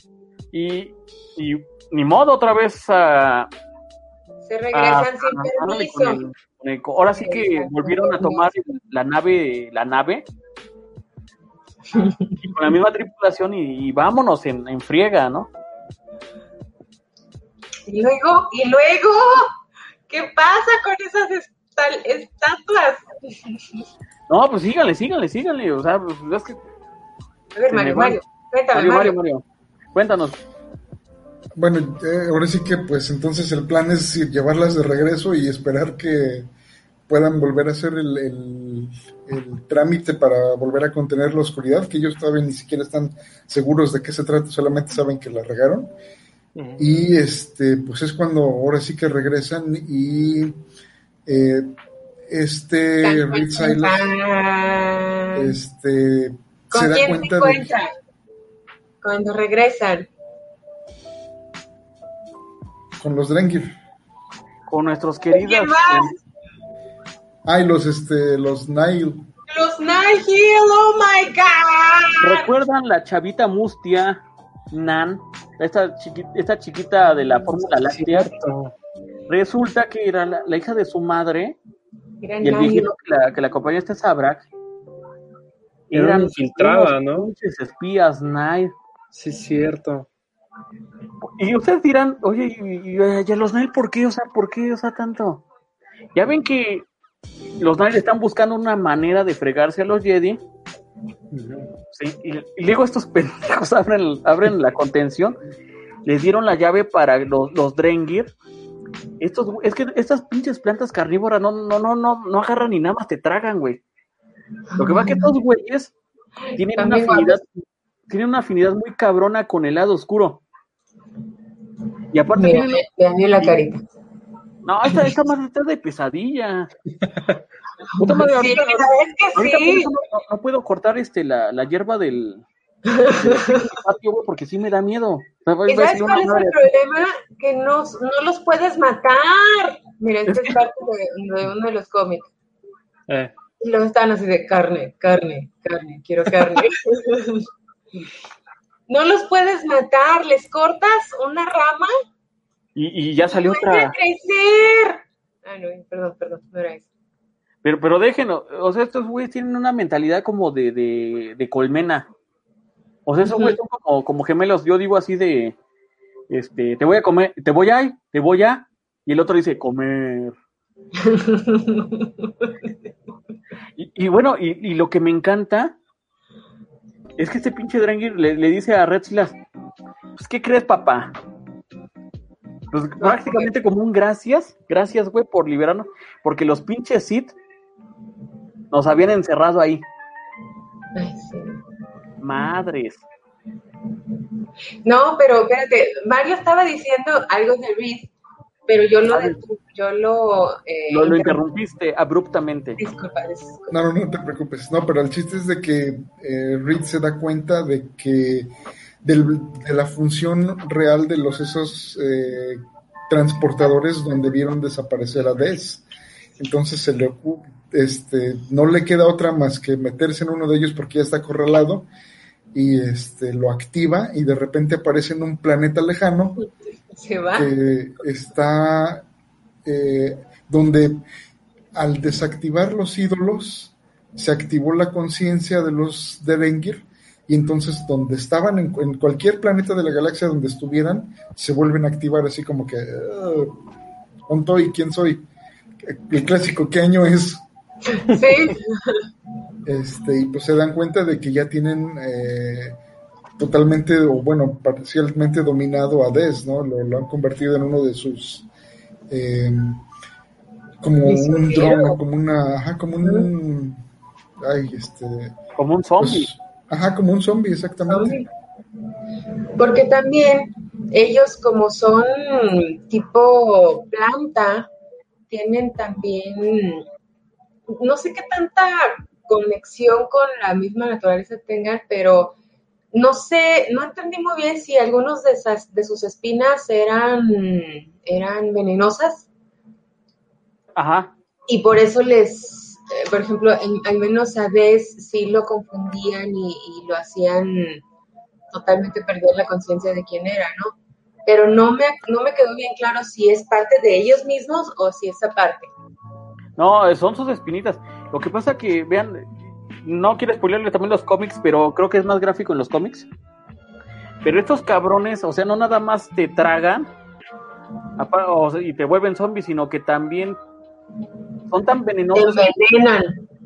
y, y ni modo otra vez a... Se regresan a- sin a- permiso. con el- con el- ahora sí que volvieron a tomar la nave, la nave, y con la misma tripulación y, y vámonos en, en friega, ¿no? Y luego, y luego, ¿qué pasa con esas estatuas? No, pues síganle, síganle, síganle, o sea, pues es que... A ver, Mario. Mario, cuéntame, Mario, Mario, Mario. Mario, cuéntanos. Bueno, eh, ahora sí que pues entonces el plan es ir- llevarlas de regreso y esperar que puedan volver a hacer el, el- el trámite para volver a contener la oscuridad, que ellos todavía ni siquiera están seguros de qué se trata, solamente saben que la regaron. Y este, pues es cuando ahora sí que regresan y eh, este Silas tan. este, ¿Con se da quién se cuenta de encuentran? Cuando regresan. con los Drengir. Con nuestros ¿Quién queridos... Ay, los este, los Nile. Los Nihil, oh my god. ¿Recuerdan la chavita mustia, Nan? Esta, chiqui- esta chiquita de la fórmula láctea. Resulta que era la, la hija de su madre Y el viejito que la, que la acompañó este Sabrak. Era infiltrada, ¿no? pinches espías, Nile. Sí, cierto. Y ustedes dirán, oye, y, y, y a los Nile, ¿por qué? O sea, ¿por qué? O sea, tanto. Ya ven que los Nile están buscando una manera de fregarse a los Jedi. Sí, y, y luego estos pendejos abren, abren la contención. Les dieron la llave para los, los Drengir. Estos, es que estas pinches plantas carnívoras no, no, no, no, no agarran ni nada más te tragan, güey. Lo que pasa es que estos güeyes tienen una afinidad, tienen una afinidad muy cabrona con el lado oscuro. Y aparte Mira, tienen- le dañé la carita. no, esta, esta madre está de pesadilla. Puta madre, Sí, ahorita, la verdad es que sí. no, no- no puedo cortar este la, la hierba del, del patio, güey, porque sí me da miedo. ¿Y sabes cuál es el problema? Que no, no los puedes matar. Mira, esto es parte de, de uno de los cómics. Eh, Y luego estaban así de carne, carne, carne, quiero carne. no los puedes matar, les cortas una rama Y, y ya salió ¡Puede otra. crecer! Ah, no, perdón, perdón, no era eso. Pero, pero déjenlo, o sea, estos güeyes tienen una mentalidad como de, de, de colmena. O sea, esos güeyes son como, como gemelos. Yo digo así de, este, te voy a comer, te voy a, te voy a, y el otro dice comer. Y, y bueno, y, y lo que me encanta es que este pinche Drengir le, le dice a Red Silas, pues, ¿qué crees, papá? Pues prácticamente como un gracias, gracias, güey, por liberarnos, porque los pinches Sith nos habían encerrado ahí. Ay, sí. Madres. No, pero espérate, Mario estaba diciendo algo de Reed, pero yo lo, A ver. detu- yo lo, eh, Lo, interrumpiste abruptamente. Disculpa, disculpa. No, no, no te preocupes. No, pero el chiste es de que eh, Reed se da cuenta de que del- de la función real de los esos eh, transportadores donde vieron desaparecer a Des. Entonces se le este, no le queda otra más que meterse en uno de ellos porque ya está acorralado y este lo activa y de repente aparece en un planeta lejano Se va. que está eh, donde al desactivar los ídolos se activó la conciencia de los de Rengir y entonces donde estaban en, en cualquier planeta de la galaxia donde estuvieran se vuelven a activar así como que "Ah, ¿dónde estoy? ¿quién soy? El clásico ¿qué año es? Sí, este, y pues se dan cuenta de que ya tienen eh, totalmente, o bueno, parcialmente dominado a Des, ¿no? Lo, lo han convertido en uno de sus, eh, como un Misionero. dron, como una, ajá, como un, ay, este, Como un zombie. pues, ajá, como un zombie, exactamente. porque también ellos como son tipo planta, tienen también, no sé qué tanta conexión con la misma naturaleza tengan, pero no sé, no entendí muy bien si algunos de, esas, de sus espinas eran, eran venenosas Ajá. y por eso les, eh, por ejemplo, en- al menos a Des sí lo confundían y, y lo hacían totalmente perder la conciencia de quién era, ¿no? Pero no me, no me quedó bien claro si es parte de ellos mismos o si es aparte. No, son sus espinitas. Lo que pasa que, vean, no quiero spoilerle también los cómics, pero creo que es más gráfico en los cómics. Pero estos cabrones, o sea, no nada más te tragan y te vuelven zombies, sino que también son tan Te venenosos. envenenan.